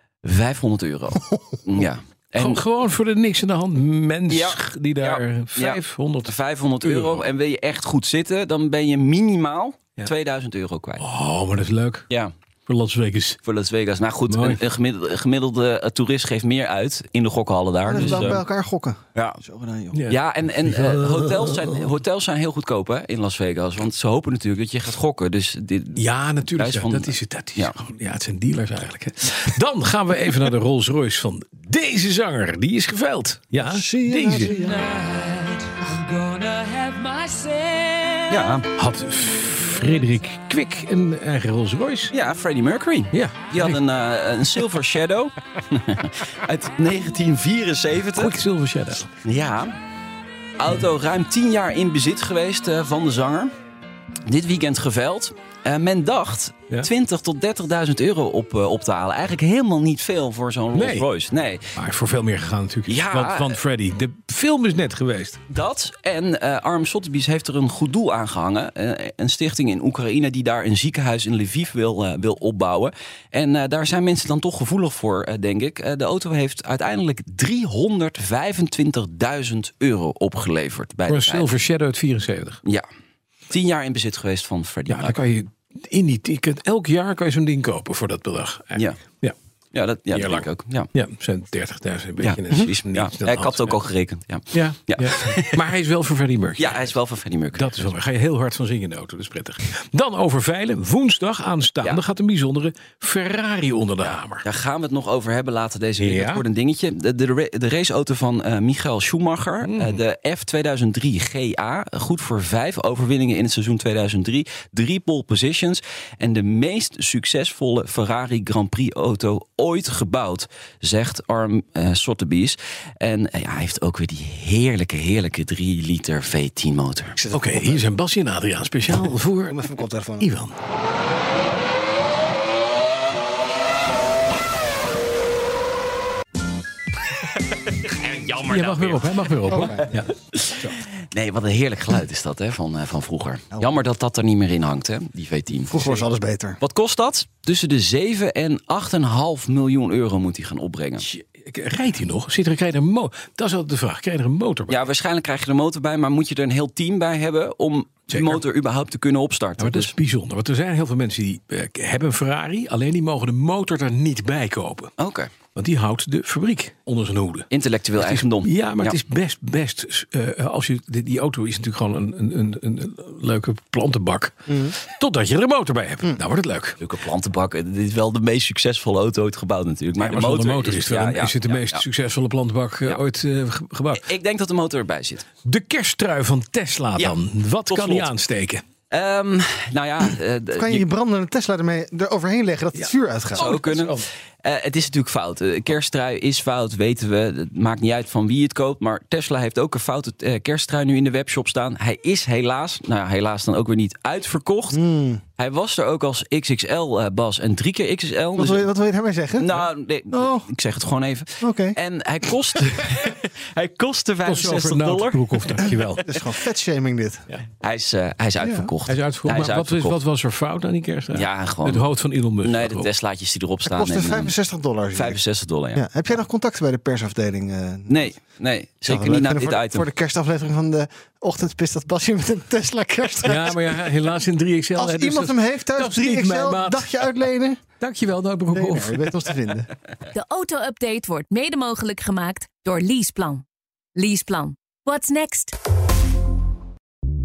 500 euro. ja. Gewoon- gewoon voor de niks in de hand mens Ja. die daar Ja. 500... 500 euro. Euro. En wil je echt goed zitten, dan ben je minimaal Ja. 2000 euro kwijt. Oh, maar dat is leuk. Ja. Voor voor Las Vegas. voor Las Vegas. Nou goed, Mooi. een, een gemiddelde, een gemiddelde eh, toerist geeft meer uit in de gokhallen daar. Dus Dus, wel eh, bij elkaar gokken. ja. Zo gedaan, joh. Ja, en, en eh, hotels, zijn, hotels zijn heel goedkoop hè, in Las Vegas. Want ze hopen natuurlijk dat je gaat gokken. Dus dit, Ja, natuurlijk. Prijs ja, van- dat is het. Dat is Ja. gewoon- ja, het zijn dealers eigenlijk. Hè. Dan gaan we even naar de Rolls Royce van deze zanger. Die is geveild. Ja, deze. ja, Had Frederik Kwik een eigen Rolls Royce? ja, Freddie Mercury. Ja. Die had een, eh, een Silver Shadow uit 1974. Quick Silver Shadow. Ja. Auto ruim 10 jaar in bezit geweest eh, van de zanger. Dit weekend geveild. Eh, men dacht Ja. 20 tot 30.000 euro op, eh, op te halen. Eigenlijk helemaal niet veel voor zo'n Rolls Nee. Royce. Nee, Maar voor veel meer gegaan natuurlijk. Ja, Want van Freddy. De film is net geweest. dat. En eh Arm Sotheby's heeft er een goed doel aan gehangen. Eh, een stichting in Oekraïne die daar een ziekenhuis in Lviv wil, eh, wil opbouwen. En eh, daar zijn mensen dan toch gevoelig voor, eh, denk ik. Eh, de auto heeft uiteindelijk 325.000 euro opgeleverd. Bij Voor een de veiling. Silver Shadow uit 74. Ja. Tien jaar in bezit geweest van Freddie. Ja, dan kan je in die ticket. Elk jaar kan je zo'n ding kopen voor dat bedrag. eigenlijk. Ja. Ja, dat, ja, dat Heerlijk. denk ik ook. Ja. Ja, het zijn 30.000 een Ja. Mhm. beetje. Dat is Ja. niks. Ik had het ook al gerekend. Ja. Ja, ja. Ja. maar hij is wel voor Freddie Mercury. ja, hij is wel van Freddie Mercury. Dat is wel. Daar ga je heel hard van zingen in de auto. Dat is prettig. Dan over veilen. Woensdag aanstaande Ja. gaat een bijzondere Ferrari onder de hamer. Daar gaan we het nog over hebben later deze week. Ja. Het wordt een dingetje. De, de, ra- de raceauto van eh Michael Schumacher, eh, de F2003 GA. Goed voor vijf overwinningen in het seizoen 2003. Drie pole positions. En de meest succesvolle Ferrari Grand Prix auto ooit gebouwd. Zegt Arm eh Sotheby's. En eh, ja, hij heeft ook weer die heerlijke, heerlijke 3 liter V10 motor. Oké, hier zijn Basje en Adriaan speciaal voor Even mijn koptelefoon. op. Ivan. Jammer Je mag weer op, hij mag Oh, weer op. hoor. Oké. Ja. Nee, wat een heerlijk geluid is dat hè, van, eh, van vroeger. Jammer dat dat er niet meer in hangt, hè, die V10. Vroeger was alles beter. Wat kost dat? Tussen de 7 en 8,5 miljoen euro moet hij gaan opbrengen. Tje, Rijdt hij nog? Zit er, krijg je er een mo dat is altijd de vraag. Krijg je er een motor bij? Ja, waarschijnlijk krijg je de motor bij, maar moet je er een heel team bij hebben om de Zeker. motor überhaupt te kunnen Ja, opstarten? maar dat is bijzonder. Want er zijn heel veel mensen die eh, hebben een Ferrari. Alleen die mogen de motor er niet bij kopen. Dus- Oké, Want die houdt de fabriek onder zijn hoede. intellectueel eigendom. Ja, maar het is best, best. eh, als je, die, die auto is natuurlijk gewoon een, een, een, een leuke plantenbak. Mhm. Totdat je er een motor bij hebt. Nou wordt het leuk. Leuke plantenbak. Dit is wel de meest succesvolle auto ooit gebouwd natuurlijk. Maar, Maar de motor, zonder motor is het, wel ja, een- ja, is het de ja, meest ja. succesvolle plantenbak eh, ooit eh, ge- gebouwd. Ik denk dat de motor erbij zit. De kersttrui van Tesla Ja, dan. Wat tot kan die slot. aansteken? Ehm, nou ja, eh, d- Kan je je brandende Tesla ermee eroverheen leggen Oh, dat het vuur uitgaat? zou kunnen. Eh, het is natuurlijk fout. Eh, kersttrui is fout, weten we. Het maakt niet uit van wie het koopt. Maar Tesla heeft ook een foute eh, kersttrui nu in de webshop staan. Hij is helaas, nou ja, helaas dan ook weer niet uitverkocht. Hmm. Hij was er ook als XXL, eh, Bas, en drie keer XXL. Wat Dus- wil, je, wat wil je daarmee zeggen? nou, nee, Oh. ik zeg het gewoon even. Oké. En hij kostte, hij kostte Tot zover 65 Nout dollar. Broekhoff, dankjewel. Dat is gewoon vetshaming dit. Hij is, eh, hij is uitverkocht. Hij is uitverkocht. Hij is maar wat, is, uitverkocht. wat was er fout aan die kersttrui? Ja, gewoon- Het hoofd van Elon Musk. Nee, staat de erop. Teslaatjes die erop staan. Kostte en, eh, 65 dollar. zie ik. 65 dollar, ja. Ja. Heb jij nog contacten bij de persafdeling? eh? Nee, nee, Zou zeker wel niet leuk naar vinden dit voor, item. Voor de kerstaflevering van de ochtend pist dat Basje met een Tesla kerst. Ja, maar ja, helaas in 3XL. Als hè, dus iemand dat- hem heeft dat is thuis, niet 3XL, mijn maat. dagje uitlenen. Dankjewel, Nout Nee, Broekhoff. nou, je weet ons te vinden. De auto-update wordt mede mogelijk gemaakt door Leaseplan. Leaseplan. What's next?